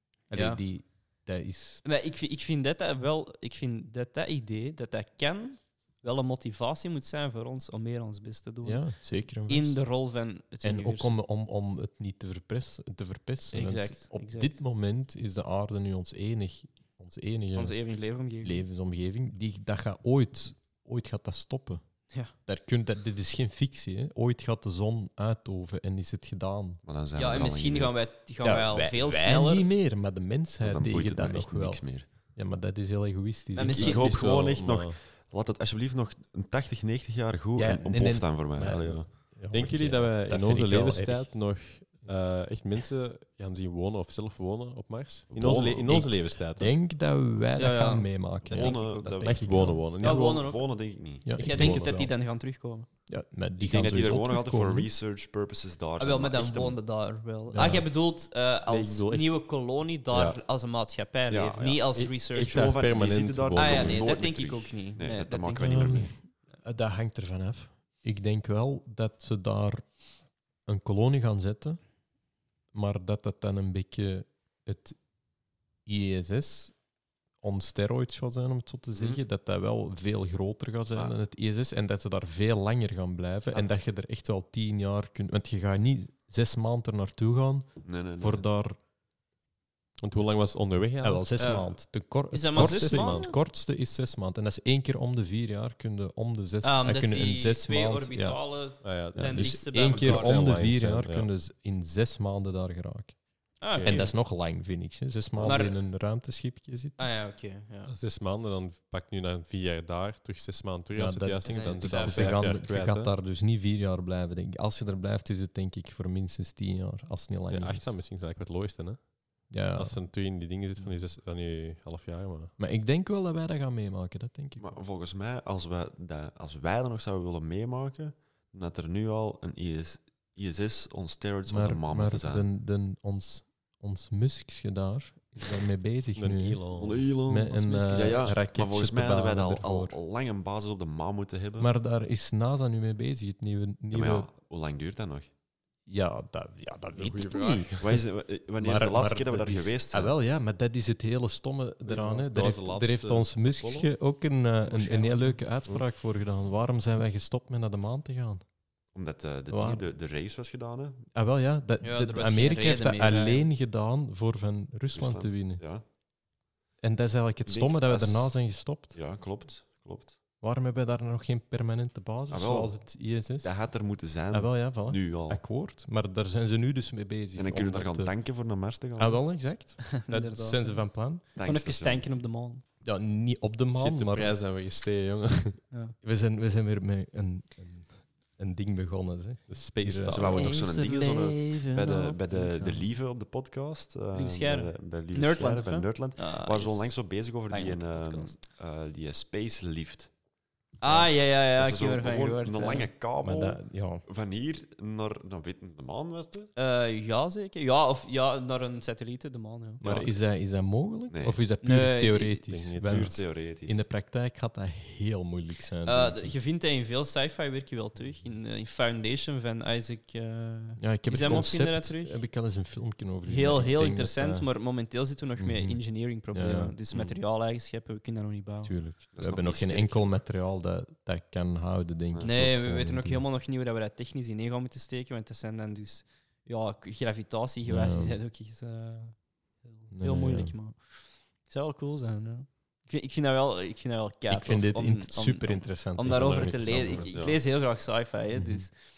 Allee, Ja. die, dat is... Maar ik, vind- ik vind dat dat wel, ik vind dat dat idee, dat dat kan, wel een motivatie moet zijn voor ons om meer ons best te doen. Ja, zeker. en vast. In de rol van het En ook universum. om, om, om het niet te verpesten. Te verpesten want Exact, op exact. dit moment is de aarde nu ons enig, onze enige onze eeuwig leven omgeven. levensomgeving. Die, dat gaat ooit, ooit gaat dat stoppen. Ja. Daar kun, dat, dit is geen fictie. Hè. Ooit gaat de zon uitoven en is het gedaan. Maar dan zijn we ja, er en al misschien niet meer. gaan wij, gaan Ja, wij al wij- veel wij sneller. niet meer, maar de Want mensheid Dan boeit tegen het dat me nog echt wel. niks meer. Ja, maar dat is heel egoïstisch. Maar hè. misschien- Ik hoop Het is gewoon wel, echt nog- maar- Laat het alsjeblieft nog een 80, 90 jaar goed Ja, en nee, ontploft nee, dan voor mij. maar- Allee, ja. Ja, Denken oké, jullie dat wij in vind onze ik wel levenstijd erg. nog eh, echt mensen gaan zien wonen of zelf wonen op Mars? In Wonen? onze, le- in onze Ik levenstijd. Ik hè? denk dat wij dat Ja, ja. gaan meemaken. Wonen, denk ik ook. dat denk echt ik wonen wel. wonen. Ja, niet gewoon- wonen ook. Wonen denk ik niet. Ja, ik ik denk woon dat die wel. dan gaan terugkomen. Ah, Ja, maar die Ik gaan denk dat die er sowieso gewoon nog altijd terugkomen, voor hè. research purposes daar Ah, zijn, wel, maar dan echt om- woonde daar wel. Ja. Ah, jij bedoelt eh, als ik bedoel echt- nieuwe kolonie daar Ja. als een maatschappij Ja, leven, ja. niet als Ik- research. ik Gewoon Ja, van, permanent die zitten daar wonen. komen ah ja, we nee, nooit dat meer denk ik terug. ook niet. Nee, dat, dat denk maken ik wij niet meer niet. mee. Eh, Dat hangt ervan af. Ik denk wel dat ze daar een kolonie gaan zetten, maar dat dat dan een beetje het ISS on steroids gaat zijn, om het zo Mhm. te zeggen. Dat dat wel veel groter gaat zijn Maar- dan het ISS en dat ze daar veel langer gaan blijven. En Dat- dat je er echt wel tien jaar kunt... Want je gaat niet zes maanden er naartoe gaan Nee, nee, nee. voor daar... Want hoe lang was het onderweg? Ja, wel, eigenlijk? zes eh, maanden. De kor- is dat maar kortste, zes maanden? het kortste is zes maanden. En dat is één keer om de vier jaar kunnen om de zes... Ah, eh, omdat kunnen die in zes twee maand- ja. orbitalen... Ah, ja, Ja, Dan dus- liefst dus ze bij één keer elkaar. om de Heel vier lang jaar zijn, ja. kunnen ze in zes maanden daar geraken. Ah, oké. En dat is nog lang, vind ik. hè. Zes maanden Maar- in een ruimteschipje zitten. Ah ja, oké. ja. Zes maanden, dan pak nu naar vier jaar daar, terug zes maanden terug. Ja, als het dat- juist ging, dan dat zit zijn dat Dus vijf je, vijf gaat, jaar je kwijt. gaat hè? daar dus niet vier jaar blijven, denk ik. Als je er blijft, is het denk ik voor minstens tien jaar. Als het niet Ja, langer acht is. dan misschien is eigenlijk wat het looiste. Hè? Ja. Als ze natuurlijk in die dingen zit van die, zes, van die half jaar. Maar... Maar ik denk wel dat wij dat gaan meemaken, dat denk ik. Maar volgens mij, als wij, dat, als wij dat nog zouden willen meemaken, Omdat er nu al een IS, ISS on steroids op de Maar, mama te maar zijn. den, den, ons, ons muskje daar is daarmee bezig Een nu. Elon. Allee, Elon. Met Ons een mens- eh, ja, ja. raketje Maar volgens te mij hadden wij bouwen dat al, ervoor. al lang een basis op de maan moeten hebben. Maar daar is NASA nu mee bezig. Het nieuwe... ja, nieuwe... maar Ja, ja, hoe lang duurt dat nog? dat, ja, dat weet goeie ik vraag. niet. Wat is, eh, wanneer is de laatste keer dat we daar is- geweest zijn? Ah, wel, ja, maar dat is het hele stomme Ja, eraan. Hè. dat was Daar, heeft, de daar laatste heeft ons muskje ook een, eh, een, een heel Waarschijnlijk. leuke uitspraak voor gedaan. Waarom zijn wij gestopt met naar de maan te gaan? Omdat eh, de, Waar? dingen, de, de race was gedaan. Hè? Ah, wel ja, dat, Ja, dat- er was geen Amerika heeft reden dat meer, alleen gedaan voor van Rusland, Rusland. te winnen. Ja. En dat is eigenlijk het Ik stomme denk dat we als- daarna zijn gestopt. ja, klopt. klopt. Waarom hebben we daar nog geen permanente basis, Ah, wel. zoals het ISS? Dat had er moeten zijn, Ah, wel ja, voilà. nu al. Akkoord. Maar daar zijn ze nu dus mee bezig. En dan kunnen we daar om gaan dat te- tanken voor naar Mars te gaan. Ah, wel, exact. Dat Inderdaad. zijn ze van plan. Gewoon Tankstation. even tanken op de maan. Ja, niet op de maan, Shit, de maar prijs zijn we gestegen, jongen. we zijn, we zijn weer met een, een, een ding begonnen. Hè. De space Ze station. wouden toch zo'n Deze ding, zo'n, eh, leven Bij de, op bij de, moet de gaan. Lieve op de podcast. eh, Lieve Scheire. bij de- Bij Lieve Nerdland, Scheire, of bij zo? Nerdland. Ah, We waren zo yes. langs zo bezig over die, Fijn, een, eh, podcast. eh, die eh, Space Lift. Ah, ja, ja, ja. Dat Ik is heb zo ervan gewoon gehoord. eh. een ja. lange Maar kabel dat, ja, van hier naar, naar weet, de maan, was het? dus? Eh, ja, zeker. Ja, of ja, naar een satelliet, de maan. Ja. Maar is, dat, is dat mogelijk? Nee. Of is dat puur Nee, ik- theoretisch? ik denk niet. Want Puur theoretisch. in de praktijk gaat dat heel moeilijk zijn. Eh, denk de- ik. je vindt dat in veel sci-fi werk je wel terug. In, eh, in Foundation van Isaac. eh, ja, ik heb is het hem ook inderdaad concept, terug? heb ik al eens een filmpje over gezien, heel maar ik heel denk interessant, dat, eh, maar momenteel zitten we nog Mhm. met engineering problemen. Ja, ja. Dus Mhm. materiaaleigenschappen, we kunnen dat nog niet bouwen. Tuurlijk. nog We hebben nog niet geen sterk. enkel materiaal dat dat kan houden, denk ik. Nee, we Ook, eh, weten ook natuurlijk. helemaal nog niet hoe dat we dat technisch in gaan moeten steken, want dat zijn dan dus... Ja, k- gravitatiegewijs Ja. is dat ook echt eh, heel, Nee, heel ja. moeilijk, maar... Het zou wel cool zijn, ja. Ik vind, ik vind dat wel, ik vind dat wel kei Ik vind tof dit om- in- om- super om- interessant. om Ik daarover zou te niks lezen. aan Ik, doen. ik ja. lees heel graag sci-fi, hè, Mhm. dus